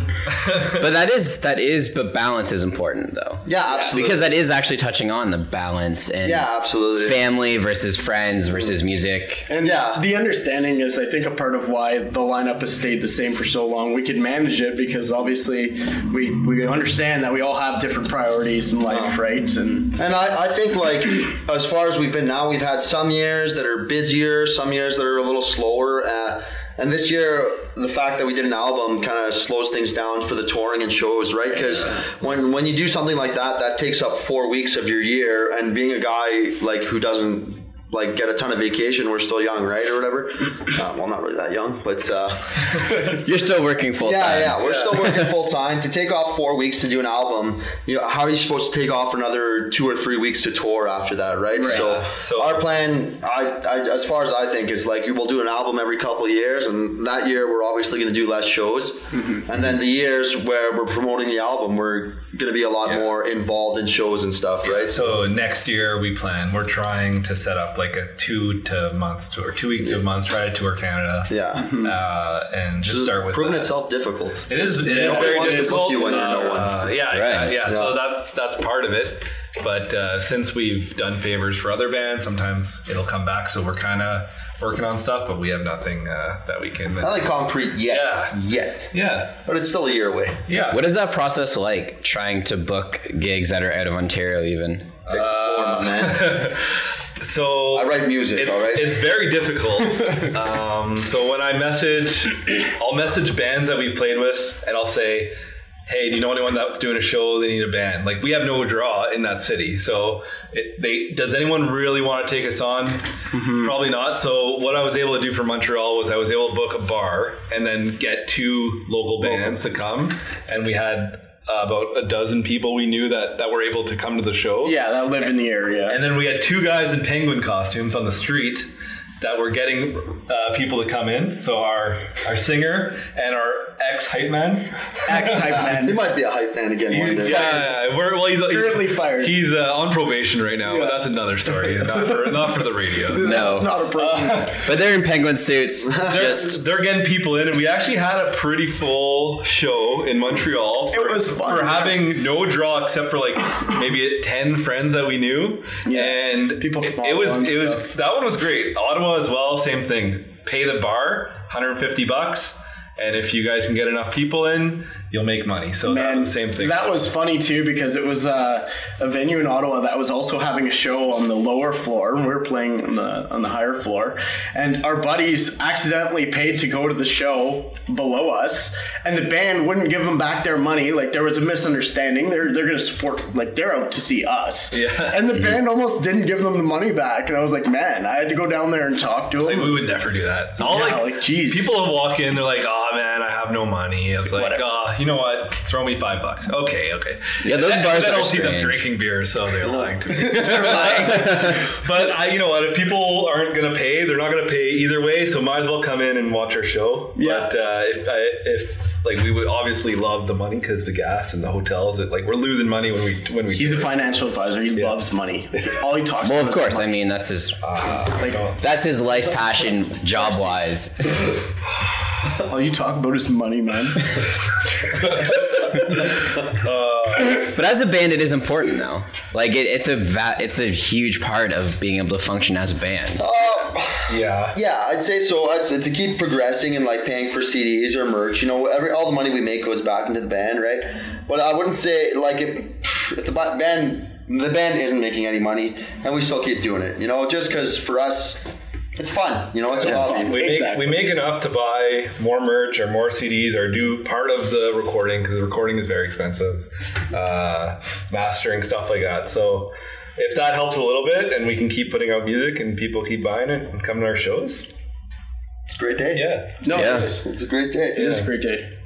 But that is that is but balance is important though. Yeah, absolutely. Because that is actually touching on the balance and Yeah, absolutely. family versus friends versus music. And Yeah. the understanding is, I think, a part of why the lineup has stayed the same for so long. We can manage it because obviously we we understand that we all have different priorities in life, right? And And I, I think like as far as we've been now, we've had some years that are busier, some years that are a little slower. Uh, and this year, the fact that we did an album kind of slows things down for the touring and shows, right? Because when when you do something like that, that takes up four weeks of your year. And being a guy like who doesn't like get a ton of vacation, we're still young, right, or whatever. Uh, well, not really that young, but. Uh, You're still working full Yeah, time. yeah, we're still working full time. To take off four weeks to do an album, you know, how are you supposed to take off another two or three weeks to tour after that, right? So, So- our plan, I, I, as far as I think, is like we'll do an album every couple of years, and that year we're obviously going to do less shows, Mm-hmm. and then the years where we're promoting the album, we're going to be a lot Yeah. more involved in shows and stuff, right? So next year we plan. We're trying to set up like a two to month tour, two week to a month. Try to tour Canada. yeah, Uh, and just start with proving itself difficult. It is. It is Nobody very wants to difficult. you when there's no one. Uh, yeah, Right. exactly. Yeah, so that's that's part of it. But uh, since we've done favors for other bands, sometimes it'll come back. So we're kind of working on stuff, but we have nothing uh, that we can. Not like concrete yet, Yeah. yet, Yeah, but it's still a year away. yeah. What is that process like trying to book gigs that are out of Ontario even? Take the floor, my man. So I write music, it's, all right? it's very difficult. um, so when I message, I'll message bands that we've played with, and I'll say, "Hey, do you know anyone that's doing a show? They need a band." Like we have no draw in that city, so it, they does anyone really want to take us on? Mm-hmm. Probably not. So what I was able to do for Montreal was I was able to book a bar and then get two local bands to come, and we had. Uh, about a dozen people we knew that, that were able to come to the show. yeah, that live in the area. And then we had two guys in penguin costumes on the street that we're getting uh, people to come in. So our our singer and our ex hype man. Ex hype man. He might be a hype man again one day. Yeah, we're, well, he's Currently he's, fired. He's uh, on probation right now, but that's another story. Not for not for the radio. No. It's not appropriate. But they're in penguin suits. Just They're getting people in, and we actually had a pretty full show in Montreal. For, It was fun, for yeah. having no draw except for like maybe ten friends that we knew, yeah. and People it, it was Ottawa and it was that one was great. Ottawa as well, same thing. Pay the bar, 150 bucks, And if you guys can get enough people in, you'll make money. So that was the same thing. That was funny too because it was uh, a venue in Ottawa that was also having a show on the lower floor. and We were playing on the on the higher floor, and our buddies accidentally paid to go to the show below us, and the band wouldn't give them back their money. Like there was a misunderstanding. They're they're going to support like they're out to see us. Yeah. And the band almost didn't give them the money back, and I was like, man, I had to go down there and talk to Like them. we would never do that. All Yeah, like, like, geez. people walk in, they're like, "Oh man, I have no money." It's, like, whatever. "Oh, you know what? Throw me five bucks." Okay, okay. Yeah, those And then, bars then are I'll see them drinking beer, so they're lying to me. but I, you know what? If people aren't gonna pay, they're not gonna pay either way. So might as well come in and watch our show. Yeah. But uh, if I, if like we would obviously love the money because the gas and the hotels, it like we're losing money when we when we. He's do a it. financial advisor. He loves money. All he talks Well, about of is course. I mean, that's his Like, that's his life passion, job wise. All you talk about is money, man. But as a band, it is important though. Like it, it's a va- it's a huge part of being able to function as a band. Uh, yeah. Yeah, I'd say so. I'd say to keep progressing and like paying for CDs or merch. You know, every all the money we make goes back into the band, right? But I wouldn't say like if if the ba- band the band isn't making any money and we still keep doing it. You know, just because for us it's fun. You know, it's, It's hobby. fun. We make, we make enough to buy more merch or more CDs or do part of the recording because the recording is very expensive, uh, mastering stuff like that. So if that helps a little bit and we can keep putting out music and people keep buying it and coming to our shows, It's a great day. yeah, No, Yeah. it's, It's a great day. it is a great day.